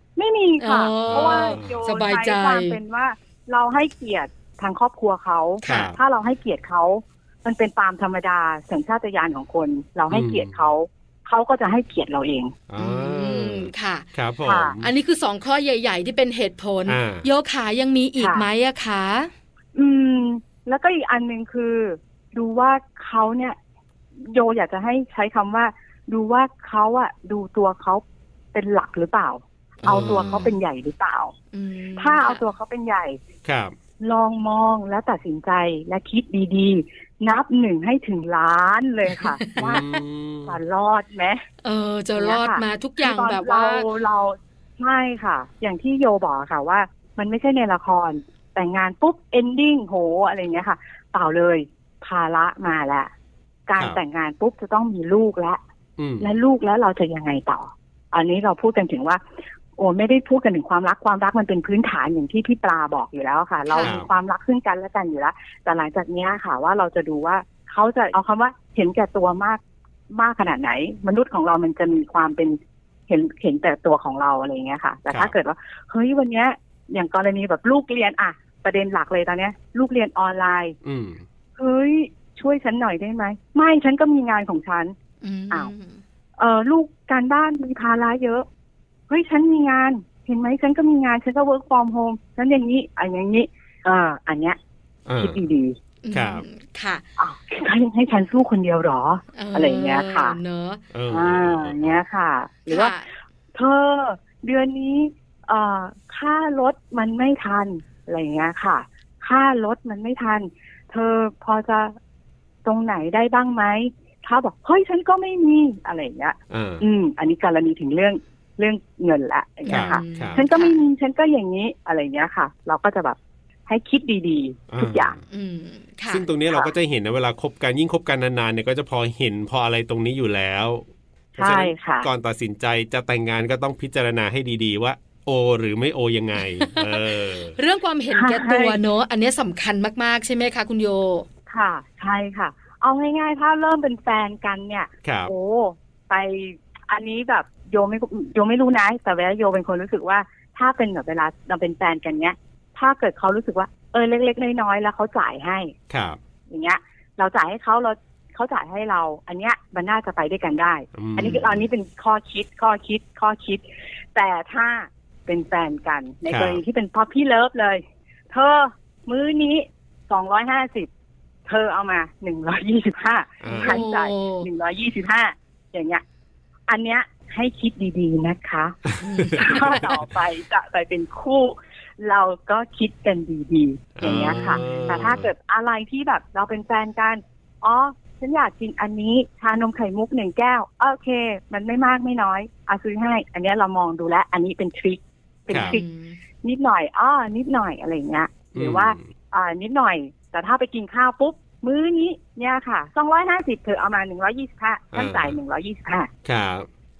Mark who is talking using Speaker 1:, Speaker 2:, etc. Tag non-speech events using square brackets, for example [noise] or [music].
Speaker 1: ไม่มีค่ะ
Speaker 2: อ๋อ
Speaker 1: เพราะว่าโย
Speaker 2: สบายใจ
Speaker 1: ใช้ความเป็นว่าเราให้เกียรติทางครอบครัวเขา
Speaker 3: ครับ
Speaker 1: ถ้าเราให้เกียรติเขา มันเป็นตามธรรมดาสัญชาตญาณของคน เราให้เกียรติเขา เขาก็จะให้เกียรติเราเอง
Speaker 3: อ่า
Speaker 2: อืมค่ะ
Speaker 3: ครับผม
Speaker 1: ค่ะ
Speaker 2: อันนี้คือสองข้อใหญ่ ๆ ที่เป็นเหตุผล
Speaker 3: อ่า
Speaker 2: โยขายังมีอีก
Speaker 1: ค่ะ
Speaker 2: ไหมอะคะ
Speaker 1: อืม แล้วก็อีกอันหนึ่งคือ ดูว่าเขาเนี่ย โยอยากจะให้ใช้คำว่า ดูว่าเขาอะดูตัวเขาเป็นหลักหรือเปล่า เอาตัวเขาเป็นใหญ่หรือเปล่า
Speaker 2: อืม
Speaker 1: ถ้าเอา
Speaker 2: ค่ะ
Speaker 1: ตัวเขาเป็นใหญ่
Speaker 3: ครับ
Speaker 1: ลองมองและตัดสินใจและคิดดีๆ นับหนึ่งให้ถึงล้านเลยค่ะ ว่าจะรอดไหม
Speaker 2: เออจะรอด
Speaker 1: เนี่ยค่ะ
Speaker 2: มาทุกอย่าง
Speaker 1: ตน
Speaker 2: แบบว่า
Speaker 1: เราเราใช่ค่ะ อย่างที่โยบอกอะค่ะว่า มันไม่ใช่ในละคร แต่งงานปุ๊บเอนดิ้งโหอะไรอย่างเงี้ยค่ะ เปล่าเลยภาระมาแล้วการ
Speaker 3: ครับ
Speaker 1: แต่งงานปุ๊บจะต้องมีลูกแล้ว
Speaker 3: อืม
Speaker 1: และลูกแล้วเราจะยังไงต่อ อันนี้เราพูดกันถึงว่า โอ้ไม่ได้พูดกันถึงความรักความรักมันเป็นพื้นฐานอย่างที่พี่ปลาบอกอยู่แล้วค่ะ เรามีความรักซึ่งกันและกันอยู่แล้ว แต่หลังจากเนี้ยค่ะ ว่าเราจะดูว่าเขาจะเอาคำว่าเห็นแก่ตัวมากมากขนาดไหน มนุษย์ของเรามันจะมีความเป็นเห็นเห็นแต่ตัวของเราอะไรอย่างเงี้ยค่ะ แต่ถ้าเกิดว่าเฮ้ยวันเนี้ย อย่างกรณีแบบลูกเรียนอะประเด็นหลักเลยตอนเนี้ย ลูกเรียนออนไลน์
Speaker 3: อืม
Speaker 1: เฮ้ยช่วยฉันหน่อยได้ไหมไม่ฉันก็มีงานของฉัน
Speaker 2: ม
Speaker 1: อ้าว เออลูกการบ้านมีภาระเยอะ เฮ้ย ฉันมีงาน เห็นไหมฉันก็มีงาน ฉันก็ work from home ฉันอย่างนี้อันอย่างนี้ เอออันเนี้ย
Speaker 3: อ่า
Speaker 1: คิดดี
Speaker 3: ครับ
Speaker 2: อืมค่ะ
Speaker 1: ๆอ้าวให้ให้ฉันสู้คนเดียวเหรอ
Speaker 2: เ
Speaker 1: อะไรอย่างเงี้ยค่ะ
Speaker 2: เนอะ
Speaker 3: เออ
Speaker 1: อ่า
Speaker 3: อ่า
Speaker 1: เนี้ยค่ะ หรือว่า
Speaker 2: ค่ะ
Speaker 1: เธอเดือนนี้เอ่อค่ารถมันไม่ทันอะไรอย่างเงี้ยค่ะ ค่ารถมันไม่ทัน เธอพอจะตรงไหนได้บ้างไหมเขาบอกเฮ้ยฉันก็ไม่มีอะไรอย่างเงี้ย
Speaker 3: อ่า
Speaker 1: อืม อันนี้กรณีถึงเรื่องเรื่องเงินละอย่างเงี้ยค่ะ
Speaker 3: ครับ
Speaker 1: ฉันก็ไม่มีฉันก็อย่างนี้อะไรอย่างเงี้ยค่ะ เราก็จะแบบให้คิดดีๆ ทุกอย่าง
Speaker 2: อืมค่ะ
Speaker 3: ซึ่งตรงนี้เราก็จะเห็นนะเวลาคบกันยิ่งคบกันนานๆเนี่ยก็จะพอเห็นพออะไรตรงนี้อยู่แล้ว
Speaker 1: ใช่ค่ะ
Speaker 3: เพราฉนั้นก่อนตัดสินใจจะแต่งงานก็ต้องพิจารณาให้ดีๆว่า โอหรือไม่โอยังไง เออ
Speaker 2: เรื่องความเห็นแก่ตัวเนอะอันเนี้ยสำคัญมากๆ ใช่ไหมคะคุณโย
Speaker 1: ค่ะ ใช่ค่ะ เอาง่ายๆ ถ้าเริ่มเป็นแฟนกันเนี่ย
Speaker 3: ครับ
Speaker 1: โอ้ ไป อันนี้แบบโยไม่โยไม่รู้นะ แต่เวลาโยเป็นคนรู้สึกว่า ถ้าเป็นแบบเวลาเราเป็นแฟนกันเนี้ย ถ้าเกิดเขารู้สึกว่า เออเล็กๆ น้อยๆ แล้วเขาจ่ายให้
Speaker 3: ครับ
Speaker 1: อย่างเงี้ย เราจ่ายให้เขาเราเขาจ่ายให้เรา อันเนี้ยมันน่าจะไปด้วยกันได้
Speaker 3: ม
Speaker 1: อันนี้คืออันนี้เป็นข้อคิดข้อคิดข้อคิด แต่ถ้าเป็นแฟนกัน ในกรณีที่เป็นพ่อพี่เลิฟเลย เธอมื้อนี้สองร้อยห้าสิบเธอเอามาหนึ่งร้อยี่สิบห้า
Speaker 3: อ่า
Speaker 1: ฉันจ่าย
Speaker 2: โอ้
Speaker 1: หนึ่งร้อยี่สิบห้าอย่างเงี้ย อันเนี้ยให้คิดดีๆนะคะ [laughs] ข้อต่อไปจะไปเป็นคู่ เราก็คิดกันดีๆ อย่างเงี้ยค่ะ แต่ถ้าเกิดอะไรที่แบบเราเป็นแฟนกัน อ๋อ ฉันอยากกินอันนี้ ชานมไข่มุกหนึ่งแก้ว โอเค มันไม่มากไม่น้อยอาซื้อให้ อันเนี้ยเรามองดูแลวอันนี้เป็นทริค เป็นทริคนิดหน่อย อ้อ นิดหน่อยอะไรอย่างเงี้ย หรือว่า อ่า นิดหน่อย แต่ถ้าไปกินข้าวปุ๊บ มื้อนี้เนี่ยค่ะสองร้อยห้าสิบเธอเอามาหนึ่งร้อยี่สิบห้าท่านจ่ายหนึ่งร้อยี่สิบห้า
Speaker 3: ครับ